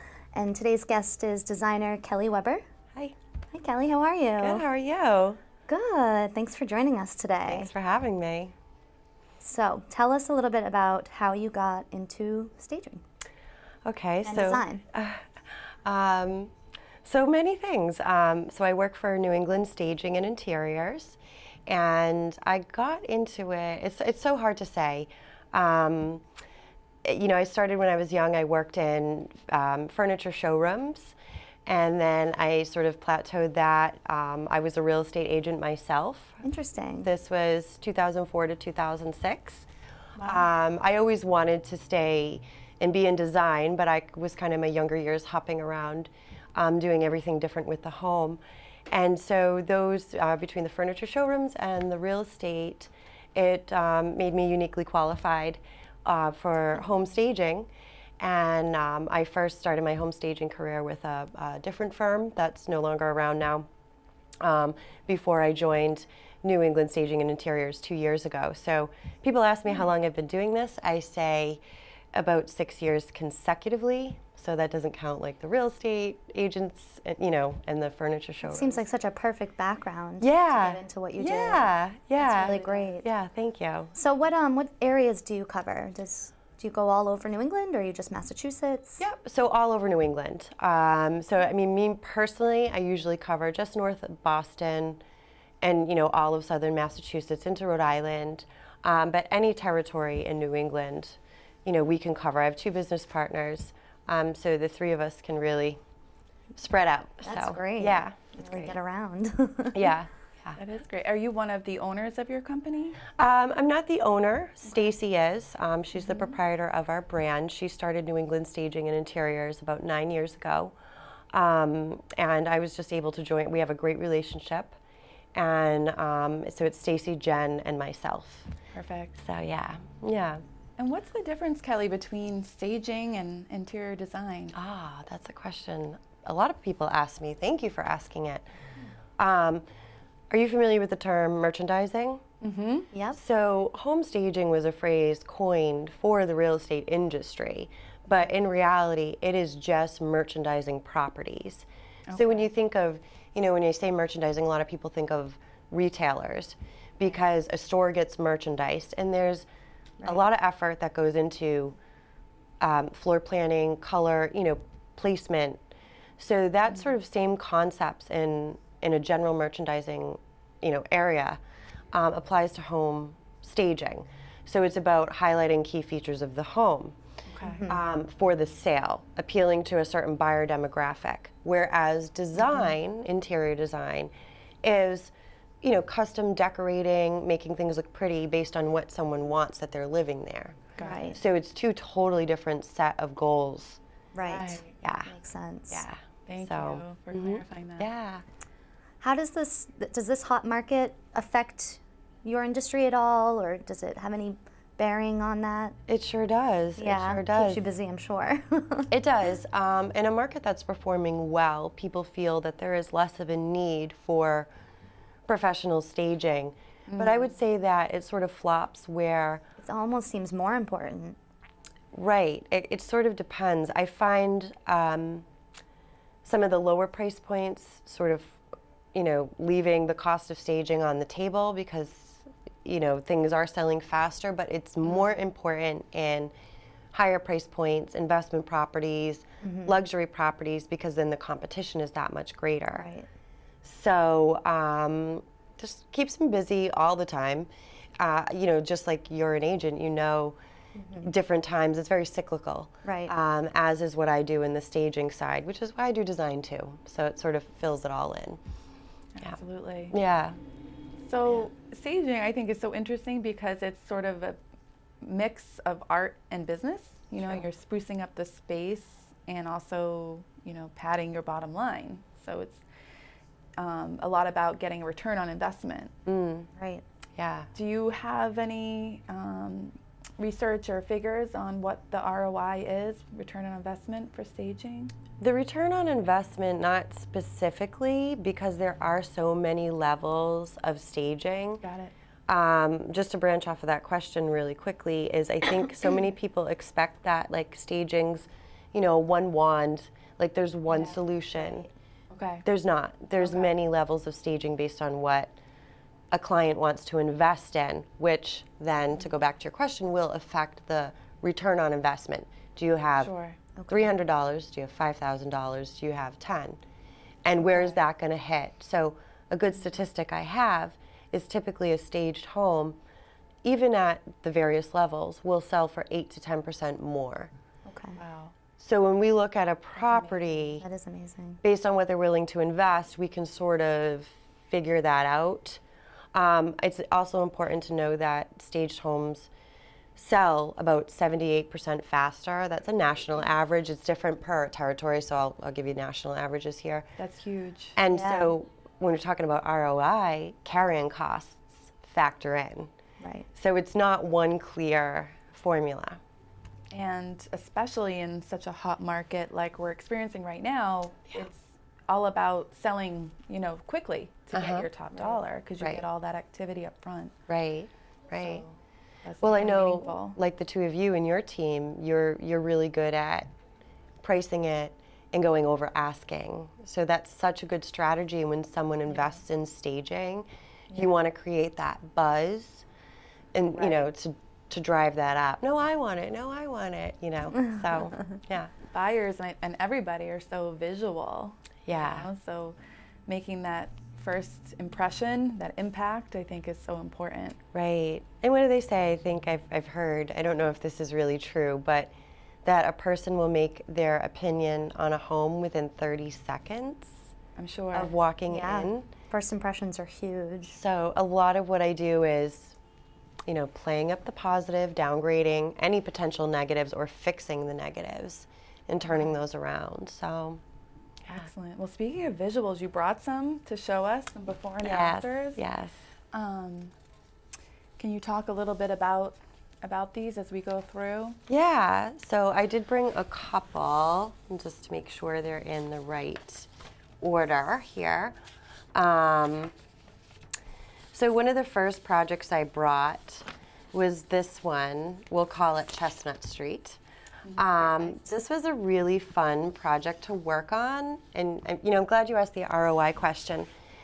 And today's guest is designer Kelli Webber. Hi. Hi, Kelly. How are you? Good. How are you? Good. Thanks for joining us today. Thanks for having me. So, tell us a little bit about how you got into staging. Okay. And so. design. Uh, um, so many things. Um, so I work for New England Staging and Interiors, and I got into it. It's it's so hard to say. Um, you know, I started when I was young. I worked in um, furniture showrooms, and then I sort of plateaued that. Um, I was a real estate agent myself. Interesting. This was 2004 to 2006. Um, I always wanted to stay and be in design, but I was kind of my younger years hopping around, um, doing everything different with the home. And so those uh, between the furniture showrooms and the real estate, it um, made me uniquely qualified uh, for home staging. And um, I first started my home staging career with a, a different firm that's no longer around now um, before I joined New England Staging and Interiors two years ago. So people ask me how long I've been doing this. I say about six years consecutively. So that doesn't count like the real estate agents, and, you know, and the furniture showrooms. Seems like such a perfect background yeah, to get into what you do. yeah, yeah. That's really great. Yeah, thank you. So, what um, what areas do you cover? Does do you go all over New England, or are you just Massachusetts? Yep. So all over New England. Um, so I mean, me personally, I usually cover just north of Boston, and you know all of southern Massachusetts into Rhode Island. Um, but any territory in New England, you know, we can cover. I have two business partners, um, so the three of us can really spread out. That's so, great. Yeah. It's great. Get around. Yeah. Yeah. That is great. Are you one of the owners of your company? Um, I'm not the owner. Stacy is. Um, she's the proprietor of our brand. She started New England Staging and Interiors about nine years ago, um, and I was just able to join. We have a great relationship, and um, so it's Stacy, Jen, and myself. Perfect. So yeah, yeah. And what's the difference, Kelli, between staging and interior design? Ah, that's a question a lot of people ask me. Thank you for asking it. Um, are you familiar with the term merchandising? Mm-hmm. yep. So, home staging was a phrase coined for the real estate industry, but in reality, it is just merchandising properties. Okay. So, when you think of, you know, when you say merchandising, a lot of people think of retailers because a store gets merchandised, and there's a lot of effort that goes into um, floor planning, color, you know, placement. So that sort of same concepts in in a general merchandising, you know, area um, applies to home staging. So it's about highlighting key features of the home Okay. um, for the sale, appealing to a certain buyer demographic. Whereas design, interior design, is you know custom decorating, making things look pretty based on what someone wants that they're living there. Right. So it's two totally different set of goals. Right. Right. Yeah. Makes sense. Yeah. Thank So, you for mhm. clarifying that. Yeah. How does this does this hot market affect your industry at all, or does it have any bearing on that? It sure does. Yeah, It sure does. keeps you busy, I'm sure. It does. Um, in a market that's performing well, people feel that there is less of a need for professional staging. But I would mm. say that it sort of flops where, it almost seems more important. right, it, it sort of depends. I find um, some of the lower price points sort of, you know, leaving the cost of staging on the table because, you know, things are selling faster, but it's mm-hmm. more important in higher price points, investment properties, mm-hmm. luxury properties, because then the competition is that much greater. Right. So um, just keeps me busy all the time. Uh, you know, just like you're an agent, you know, different times. It's very cyclical. Right. Um, as is what I do in the staging side, which is why I do design too. So it sort of fills it all in. Absolutely. Yeah. So staging, I think, is so interesting because it's sort of a mix of art and business. You know, Sure. you're sprucing up the space and also, you know, padding your bottom line. So it's um, a lot about getting a return on investment. Mm, Right. yeah. Do you have any um, research or figures on what the ROI is, return on investment for staging? The return on investment, not specifically, because there are so many levels of staging. Got it. um, just to branch off of that question really quickly, is I think so many people expect that like staging's, you know, one wand, like there's one solution. Okay. There's not. There's many levels of staging based on what a client wants to invest in, which then, to go back to your question, will affect the return on investment. Do you have Sure. $300? Do you have $5,000? Do you have 10? And where is that going to hit? So, a good statistic I have is typically a staged home, even at the various levels, will sell for 8 to 10% more. Okay. Wow. So, when we look at a property, That is amazing. based on what they're willing to invest, we can sort of figure that out. Um, it's also important to know that staged homes sell about 78% faster. That's a national average. It's different per territory, so I'll, I'll give you national averages here. That's huge. And Yeah. so when we're talking about ROI, carrying costs factor in. Right. So it's not one clear formula. And especially in such a hot market like we're experiencing right now, it's all about selling, you know, quickly to Uh-huh. get your top dollar because you Right. get all that activity up front. Right, right. So Well, I know, meaningful. like the two of you and your team, you're you're really good at pricing it and going over asking. So that's such a good strategy when someone invests in staging. You want to create that buzz, and you know to to drive that up. No, I want it. No, I want it. You know. So yeah, buyers and, and everybody are so visual. you Yeah. know, So making that first impression, that impact, I think is so important. right. And what do they say? I think I've I've heard. I don't know if this is really true, but that a person will make their opinion on a home within 30 seconds. I'm sure. of walking Yeah. in. First impressions are huge. So a lot of what I do is, you know, playing up the positive, downgrading any potential negatives or fixing the negatives and turning those around. So Excellent. Well, speaking of visuals, you brought some to show us, some before and yes, afters. yes. Um, can you talk a little bit about about these as we go through? Yeah, so I did bring a couple just to make sure they're in the right order here. Um, so one of the first projects I brought was this one. We'll call it Chestnut Street. Um, this was a really fun project to work on, and you know I'm glad you asked the ROI question